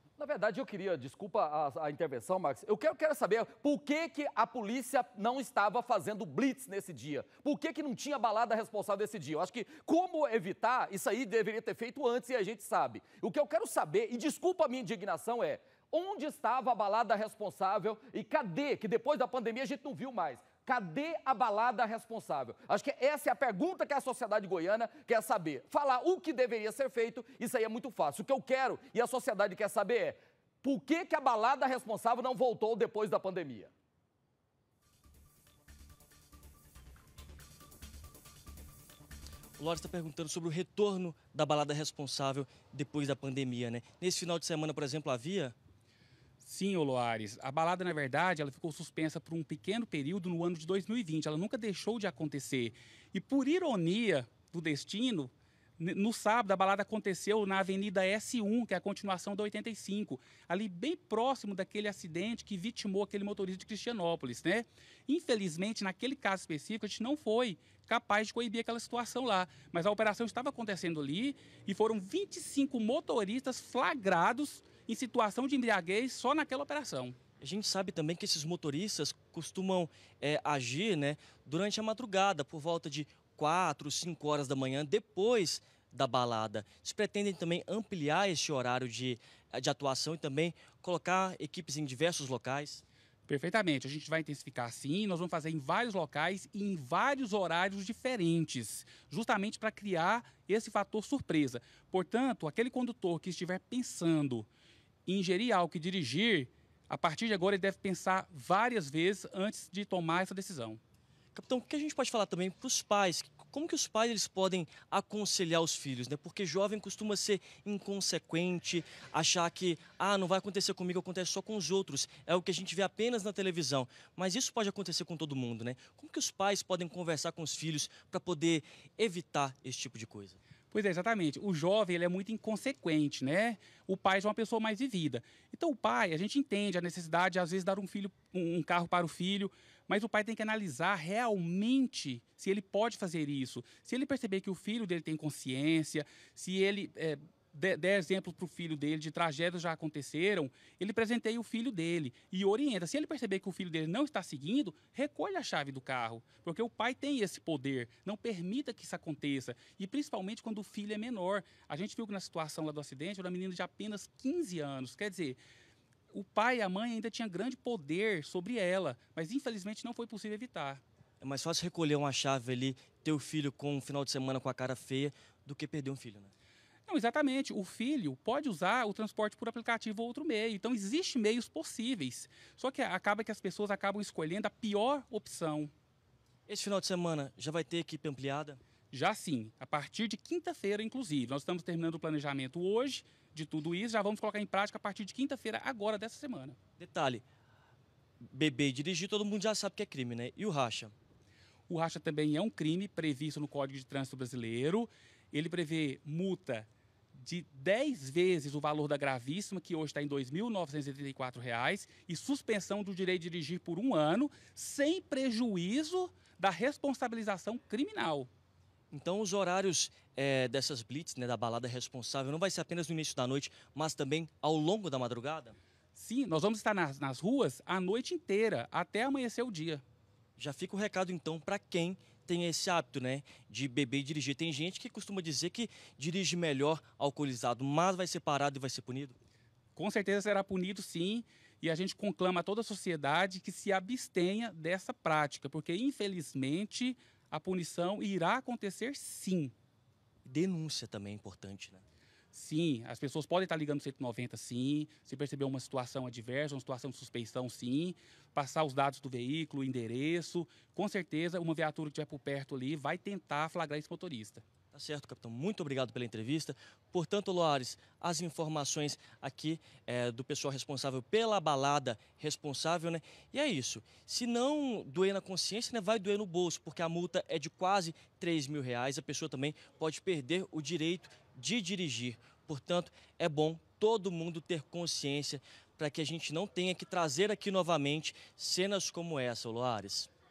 Na verdade, eu queria, desculpa a, a intervenção, Marcos, eu quero, quero, saber por que, que a polícia não estava fazendo blitz nesse dia? Por que, que não tinha balada responsável nesse dia? Eu acho que como evitar, isso aí deveria ter feito antes e a gente sabe. O que eu quero saber, e desculpa a minha indignação, é onde estava a balada responsável e cadê, que depois da pandemia a gente não viu mais. Cadê a balada responsável? Acho que essa é a pergunta que a sociedade goiana quer saber. Falar o que deveria ser feito, isso aí é muito fácil. O que eu quero e a sociedade quer saber é por que, que a balada responsável não voltou depois da pandemia? O Lore está perguntando sobre o retorno da balada responsável depois da pandemia, né? Nesse final de semana, por exemplo, havia Sim, Oloares. A balada, na verdade, ela ficou suspensa por um pequeno período no ano de 2020. Ela nunca deixou de acontecer. E por ironia do destino, no sábado a balada aconteceu na Avenida S1, que é a continuação da 85, ali bem próximo daquele acidente que vitimou aquele motorista de Cristianópolis, né? Infelizmente, naquele caso específico, a gente não foi capaz de coibir aquela situação lá, mas a operação estava acontecendo ali e foram 25 motoristas flagrados em situação de embriaguez só naquela operação. A gente sabe também que esses motoristas costumam é, agir né, durante a madrugada, por volta de 4, 5 horas da manhã, depois da balada. Eles pretendem também ampliar esse horário de, de atuação e também colocar equipes em diversos locais? Perfeitamente. A gente vai intensificar sim, nós vamos fazer em vários locais e em vários horários diferentes, justamente para criar esse fator surpresa. Portanto, aquele condutor que estiver pensando ingerir álcool e dirigir, a partir de agora ele deve pensar várias vezes antes de tomar essa decisão. Capitão, o que a gente pode falar também para os pais? Como que os pais eles podem aconselhar os filhos, né? Porque jovem costuma ser inconsequente, achar que ah, não vai acontecer comigo, acontece só com os outros. É o que a gente vê apenas na televisão. Mas isso pode acontecer com todo mundo, né? Como que os pais podem conversar com os filhos para poder evitar esse tipo de coisa? Pois é, exatamente. O jovem ele é muito inconsequente, né? O pai é uma pessoa mais vivida. Então o pai, a gente entende a necessidade de às vezes dar um filho, um carro para o filho, mas o pai tem que analisar realmente se ele pode fazer isso. Se ele perceber que o filho dele tem consciência, se ele é, der exemplo para o filho dele de tragédias já aconteceram, ele presenteia o filho dele e orienta. Se ele perceber que o filho dele não está seguindo, recolhe a chave do carro, porque o pai tem esse poder. Não permita que isso aconteça. E principalmente quando o filho é menor. A gente viu que na situação lá do acidente, era uma menina de apenas 15 anos. Quer dizer, o pai e a mãe ainda tinham grande poder sobre ela, mas infelizmente não foi possível evitar. É mais fácil recolher uma chave ali, ter o filho com um final de semana com a cara feia, do que perder um filho, né? Não, exatamente. O filho pode usar o transporte por aplicativo ou outro meio. Então, existem meios possíveis. Só que acaba que as pessoas acabam escolhendo a pior opção. Esse final de semana já vai ter equipe ampliada? Já sim. A partir de quinta-feira, inclusive. Nós estamos terminando o planejamento hoje de tudo isso, já vamos colocar em prática a partir de quinta-feira, agora dessa semana. Detalhe: beber e dirigir, todo mundo já sabe que é crime, né? E o racha? O racha também é um crime previsto no Código de Trânsito Brasileiro. Ele prevê multa de 10 vezes o valor da gravíssima, que hoje está em R$ 2.984, e suspensão do direito de dirigir por um ano, sem prejuízo da responsabilização criminal. Então, os horários é, dessas blitz, né, da balada responsável, não vai ser apenas no início da noite, mas também ao longo da madrugada? Sim, nós vamos estar nas, nas ruas a noite inteira, até amanhecer o dia. Já fica o recado, então, para quem tem esse hábito, né, de beber e dirigir. Tem gente que costuma dizer que dirige melhor alcoolizado, mas vai ser parado e vai ser punido? Com certeza será punido, sim. E a gente conclama a toda a sociedade que se abstenha dessa prática, porque, infelizmente, a punição irá acontecer sim. Denúncia também é importante, né? Sim, as pessoas podem estar ligando 190 sim, se perceber uma situação adversa, uma situação de suspeição sim, passar os dados do veículo, o endereço, com certeza uma viatura que estiver por perto ali vai tentar flagrar esse motorista. Tá certo, capitão. Muito obrigado pela entrevista. Portanto, Loares, as informações aqui é, do pessoal responsável pela balada responsável, né? E é isso. Se não doer na consciência, né, vai doer no bolso, porque a multa é de quase 3 mil reais. A pessoa também pode perder o direito de dirigir. Portanto, é bom todo mundo ter consciência para que a gente não tenha que trazer aqui novamente cenas como essa, Loares.